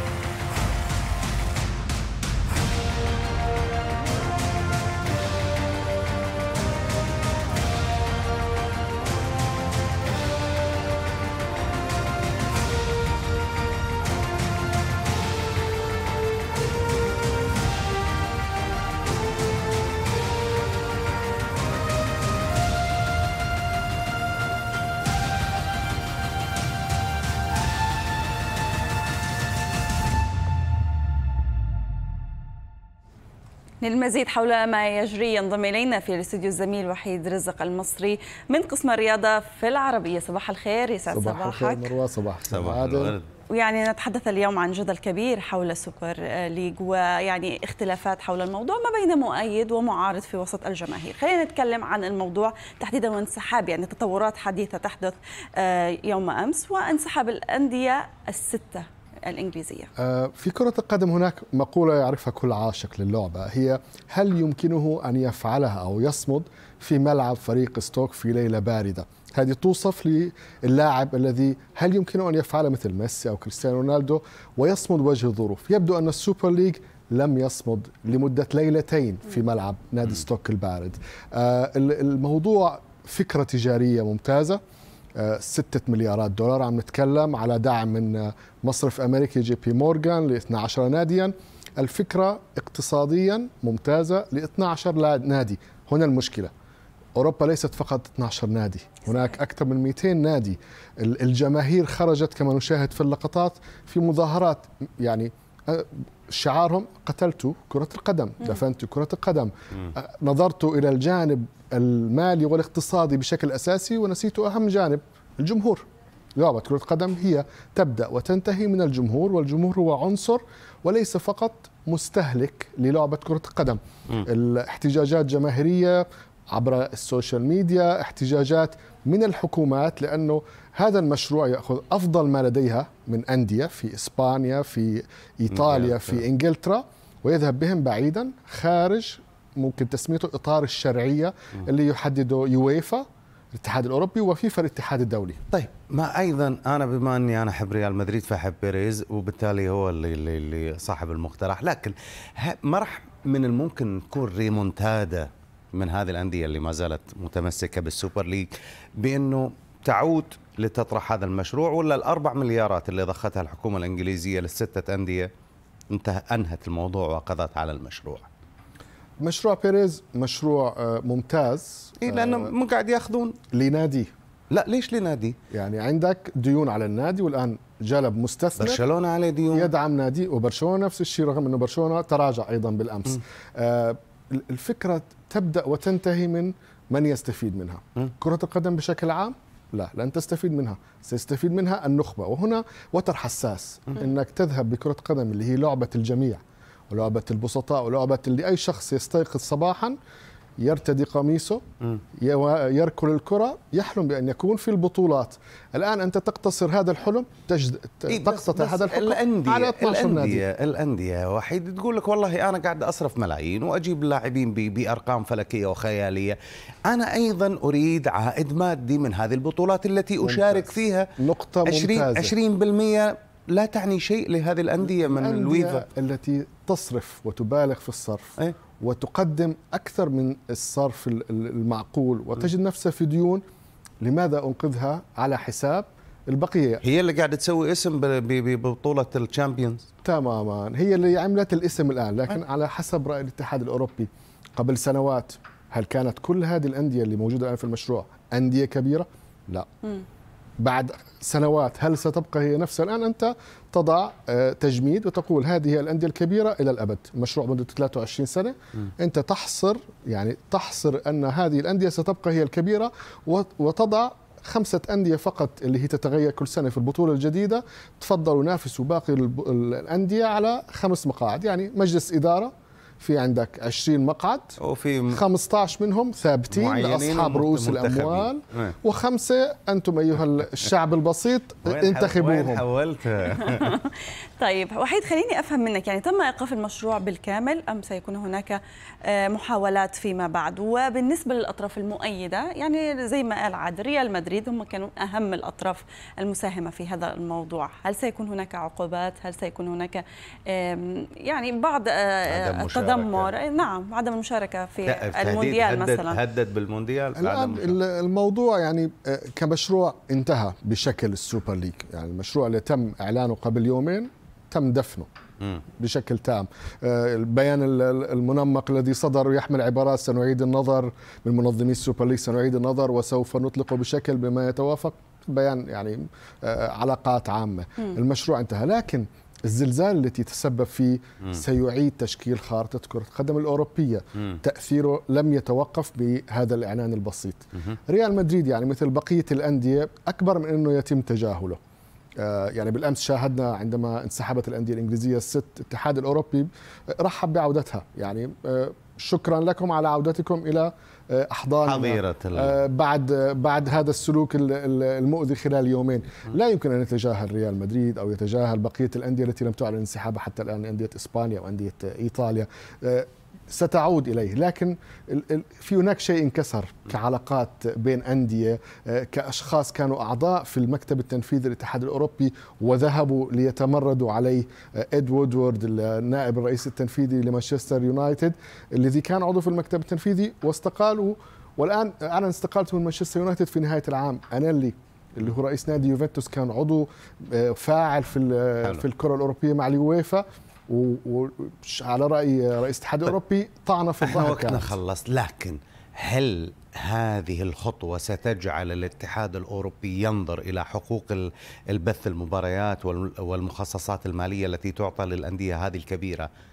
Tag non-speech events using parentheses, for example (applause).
للمزيد حول ما يجري ينضم إلينا في الاستوديو الزميل وحيد رزق المصري من قسم الرياضة في العربية. صباح الخير يسعد صباح صباحك. الخير مروة صباح صباح. الورد. ويعني نتحدث اليوم عن جدل كبير حول السوبر ليج ويعني اختلافات حول الموضوع ما بين مؤيد ومعارض في وسط الجماهير. خلينا نتكلم عن الموضوع تحديدا وانسحاب يعني تطورات حديثة تحدث آه، يوم أمس وانسحاب الأندية الستة. الإنجليزية. آه، في كرة القدم هناك مقولة يعرفها كل عاشق للعبة. هي هل يمكنه أن يفعلها أو يصمد في ملعب فريق ستوك في ليلة باردة؟ هذه توصف للاعب الذي هل يمكنه أن يفعل مثل ميسي أو كريستيانو رونالدو ويصمد وجه الظروف؟ يبدو أن السوبر ليج لم يصمد لمدة ليلتين في ملعب نادي ستوك البارد. آه، الموضوع فكرة تجارية ممتازة. آه، ستة مليارات دولار. عم نتكلم على دعم من مصرف أمريكي جي بي مورغان ل 12 ناديا. الفكرة اقتصاديا ممتازة ل 12 لا- نادي. هنا المشكلة. أوروبا ليست فقط 12 نادي. هناك أكثر من 200 نادي. ال- الجماهير خرجت كما نشاهد في اللقطات في مظاهرات يعني شعارهم قتلت كرة القدم دفنت كرة القدم. آه، نظرت إلى الجانب المالي والاقتصادي بشكل أساسي ونسيت أهم جانب الجمهور. لعبة كرة القدم هي تبدأ وتنتهي من الجمهور والجمهور هو عنصر وليس فقط مستهلك للعبة كرة القدم. الاحتجاجات جماهيرية عبر السوشيال ميديا احتجاجات من الحكومات لأنه هذا المشروع يأخذ أفضل ما لديها من أندية في إسبانيا في إيطاليا في إنجلترا ويذهب بهم بعيدا خارج ممكن تسميته إطار الشرعية اللي يحدده يويفا الاتحاد الأوروبي وفيفا الاتحاد الدولي. طيب ما أيضا أنا بما أني أنا احب ريال مدريد فأحب بيريز وبالتالي هو اللي اللي, صاحب المقترح لكن راح من الممكن تكون ريمونتادا من هذه الأندية اللي ما زالت متمسكة بالسوبر ليج بأنه تعود لتطرح هذا المشروع ولا الأربع مليارات اللي ضختها الحكومة الإنجليزية للستة أندية انتهى أنهت الموضوع وقضت على المشروع؟ مشروع بيريز مشروع آه، ممتاز. إيه لأنه آه، مو قاعد يأخذون. لناديه لا ليش لنادي يعني عندك ديون على النادي والآن جلب مستثمر. برشلونة عليه ديون. يدعم نادي وبرشلونة نفس الشيء رغم إنه برشلونة تراجع أيضا بالأمس. آه الفكرة تبدأ وتنتهي من من يستفيد منها. كرة القدم بشكل عام؟ لا لن تستفيد منها. سيستفيد منها النخبة. وهنا وتر حساس إنك تذهب بكرة قدم اللي هي لعبة الجميع ولعبة البسطاء ولعبة اللي أي شخص يستيقظ صباحا يرتدي قميصه يركل الكرة يحلم بأن يكون في البطولات. الآن أنت تقتصر هذا الحلم تجد إيه بس هذا الحلم الأندية على 12 الأندية نادي الأندية وحيد تقول لك والله أنا قاعد أصرف ملايين وأجيب لاعبين بأرقام فلكية وخيالية. أنا أيضا أريد عائد مادي من هذه البطولات التي أشارك ممتاز. فيها نقطة 20 ممتازة. 20% لا تعني شيء لهذه الأندية من الأندية الويفا. التي تصرف وتبالغ في الصرف إيه؟ وتقدم أكثر من الصرف المعقول وتجد نفسها في ديون. لماذا أنقذها؟ على حساب البقية. هي اللي قاعدة تسوي اسم ببطولة الشامبيونز تماما. هي اللي عملت الاسم الآن لكن على حسب رأي الاتحاد الأوروبي. قبل سنوات هل كانت كل هذه الأندية اللي موجودة الآن في المشروع أندية كبيرة؟ لا. م. بعد سنوات هل ستبقى هي نفسها الآن انت تضع آه، تجميد وتقول هذه هي الأندية الكبيرة إلى الأبد مشروع مدته 23 سنة م. أنت تحصر يعني تحصر أن هذه الأندية ستبقى هي الكبيرة وتضع خمسة أندية فقط اللي هي تتغير كل سنة في البطولة الجديدة تفضلوا نافسوا باقي الأندية على خمس مقاعد يعني مجلس إدارة في عندك 20 مقعد وفي 15 منهم ثابتين لأصحاب رؤوس الأموال إيه. وخمسة أنتم أيها الشعب البسيط (laughs) انتخبوهم. وين حولت (laughs) طيب وحيد خليني أفهم منك يعني تم إيقاف المشروع بالكامل أم سيكون هناك آه، محاولات فيما بعد؟ وبالنسبة للأطراف المؤيدة يعني زي ما قال عاد ريال مدريد هم كانوا أهم الأطراف المساهمة في هذا الموضوع. هل سيكون هناك عقوبات؟ هل سيكون هناك يعني بعض آه، التذمر نعم عدم المشاركة في المونديال هدد مثلا. هدد بالمونديال الآن الموضوع يعني آه، كمشروع انتهى بشكل السوبر ليج. يعني المشروع اللي تم إعلانه قبل يومين تم دفنه بشكل تام. آه، البيان المنمق الذي صدر يحمل عبارات سنعيد النظر من منظمي السوبر ليج سنعيد النظر وسوف نطلقه بشكل بما يتوافق. بيان يعني آه، علاقات عامة. المشروع انتهى لكن الزلزال التي تسبب فيه سيعيد تشكيل خارطة كرة القدم الأوروبية. تأثيره لم يتوقف بهذا الإعلان البسيط. ريال مدريد يعني مثل بقية الأندية أكبر من أنه يتم تجاهله. آه، يعني بالأمس شاهدنا عندما انسحبت الأندية الإنجليزية الست الاتحاد الأوروبي رحب بعودتها. يعني آه، شكرا لكم على عودتكم إلى آه، احضان حظيرة بعد بعد هذا السلوك المؤذي خلال يومين. لا يمكن أن يتجاهل ريال مدريد أو يتجاهل بقية الأندية التي لم تعلن انسحابها حتى الآن أندية إسبانيا وأندية إيطاليا. ستعود إليه. لكن في هناك شيء انكسر كعلاقات بين أندية آه، كأشخاص كانوا أعضاء في المكتب التنفيذي للاتحاد الأوروبي وذهبوا ليتمردوا عليه آه، إد وودورد النائب الرئيس التنفيذي لمانشستر يونايتد الذي كان عضو في المكتب التنفيذي واستقالوا والآن اعلن استقالته من مانشستر يونايتد في نهاية العام. أنيلي اللي هو رئيس نادي يوفنتوس كان عضو آه، فاعل في في الكرة الأوروبية مع اليويفا. وعلى رأي رئيس الاتحاد طيب. الأوروبي طعنه في الظهر وقتنا خلص. لكن هل هذه الخطوة ستجعل الاتحاد الأوروبي ينظر إلى حقوق البث المباريات والمخصصات المالية التي تعطى للأندية هذه الكبيرة